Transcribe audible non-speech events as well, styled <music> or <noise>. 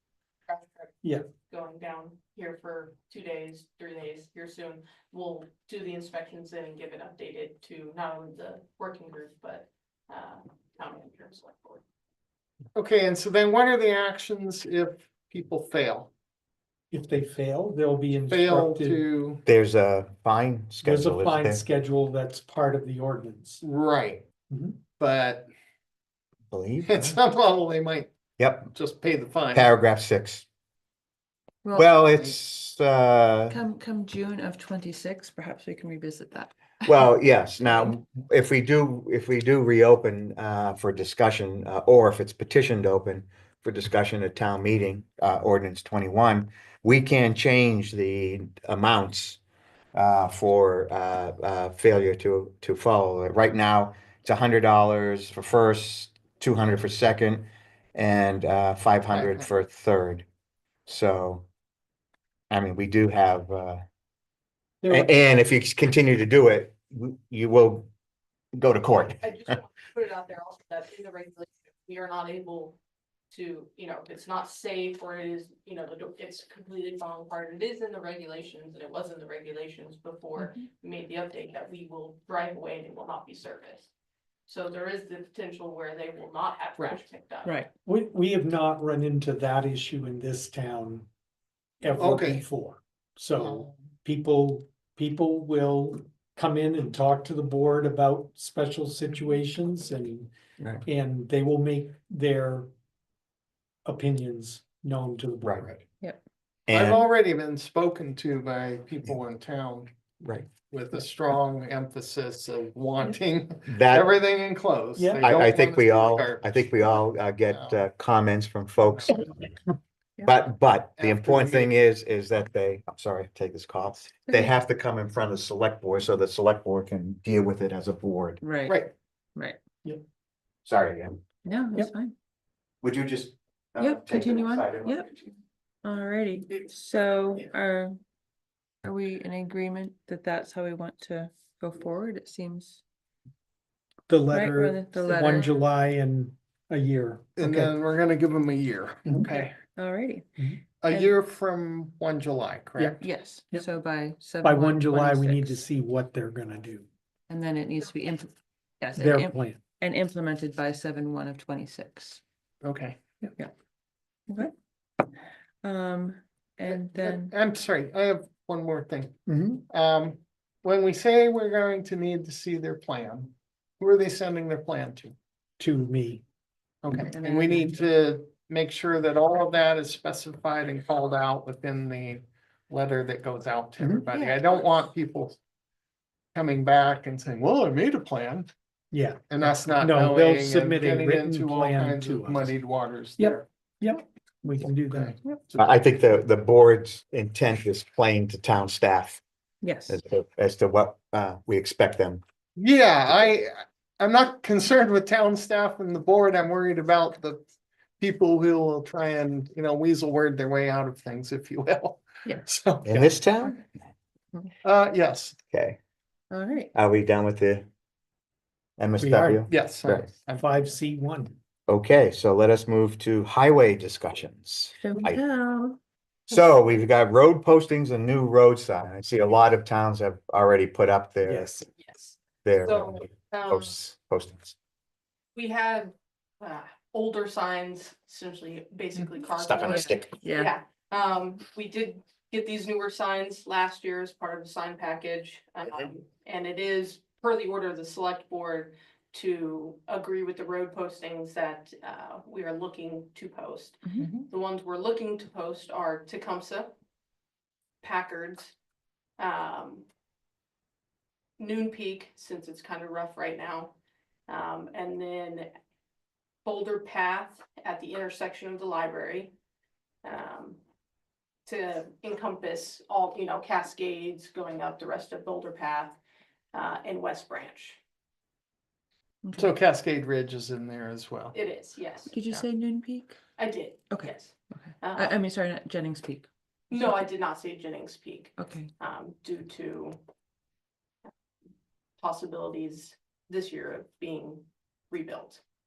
traffic trip Yeah. Going down here for two days, three days, here soon, we'll do the inspections then and give it updated to not only the working group, but uh, town manager and select board. Okay, and so then what are the actions if people fail? If they fail, they'll be Fail instructed, to, there's a fine there's schedule, a isn't fine there? schedule that's part of the ordinance. right, Mm-hmm. Mhm. but <laughs> Believe, at some level, they might <laughs> yep, just pay the fine. paragraph six. Well, it's, uh, Come, come June of twenty-six, perhaps we can revisit that. Well, yes, now, if we do, if we do reopen uh for discussion, uh or if it's petitioned open for discussion at town meeting, uh ordinance twenty-one, we can change the amounts uh for uh uh failure to to follow. Right now, it's a hundred dollars for first, two hundred for second, and uh five hundred Okay. for third. So, I mean, we do have uh There a- And if you c- continue to do it, w- you will go to court. I just want to put it out there also that in the regulation, we are not able to, you know, if it's not safe or it is, you know, the do- it's completely falling apart. It is in the regulations and it was in the regulations before we made the update that we will drive away and it will not be serviced. So there is the potential where they will not have trash picked up. Right, We, we have not run into that issue in this town ever Okay. Oh. before. So people, people will come in and talk to the board about special situations and, Right. and they will make their opinions known to the board. Right. Yep. I've And, already been spoken to by people in town right, with a strong emphasis of wanting that, everything enclosed. Yeah. They I, don't I want think us we to all, start I think we all uh, get No. uh, comments from folks. Yeah. But, but After the the important thing is, is that they, I'm sorry, take this call. They Okay. have to come in front of the select board so the select board can deal with it as a board. right, Right, right. Sorry, again. No, that's fine. Would you just? uh, Yep, take it continue on. aside and let Yep. me- Alrighty, so are, are we in agreement that that's how we want to go forward? It seems. The Right, or letter, the- the letter. one July and a year. and Okay. then we're gonna give them a year. Mm-hmm. Okay. Alrighty, A And- year from one July, correct? yes, Yep. so by seven. By one July, we need to 26, see what they're gonna do, And then it needs to be, impl- yes, and their im- plan. and implemented by seven one of twenty-six. Okay. Okay. Um, and then, I'm sorry, I have one more thing. Mhm. Um, when we say we're going to need to see their plan, who are they sending their plan to? to me. Okay, And and we then- need to make sure that all of that is specified and called out within the letter that goes out to Mhm. everybody. Yeah, I of don't course. want people coming back and saying, well, I made a plan Yeah, and us not No, they'll knowing and submit a getting written into all plan kinds to of us. muddied waters Yep. there. we can do that. Okay. I, I think the, the board's intent is plain to town staff yes, as to, as to what uh, we expect them Yeah, I, I'm not concerned with town staff and the board. I'm worried about the people who will try and, you know, weasel word their way out of things, if you will. Yeah. So, in this town. uh, yes, Okay, alright. are we done with the We are. MSW? yes. I- Right. I'm- Five C one. Okay, so let us move to highway discussions. So we I- know. So we've got road postings and new road signs. I see a lot of towns have already put up their, Yes, Yes. their So, uh, um, posts, postings. we have uh, older signs, essentially, basically Stuff on cardboard. a stick. Yeah, Um, we did get these newer signs last year as part of the sign package. um, and it is per the order of the select board to agree with the road postings that, uh, we are looking to post. Mhm. The ones we're looking to post are Tecumseh, Packards, um, Noon Peak, since it's kind of rough right now. Um, and then Boulder Path at the intersection of the library. Um, to encompass all, you know, Cascades going up the rest of Boulder Path, uh, and West Branch. Okay. So Cascade Ridge is in there as well. It is, yes, Did you Yeah. say Noon Peak? I did. Okay. yes. Okay. I, I Um, mean, sorry, not Jennings Peak. no, I did not say Jennings Peak. Okay, um, due to possibilities this year of being rebuilt.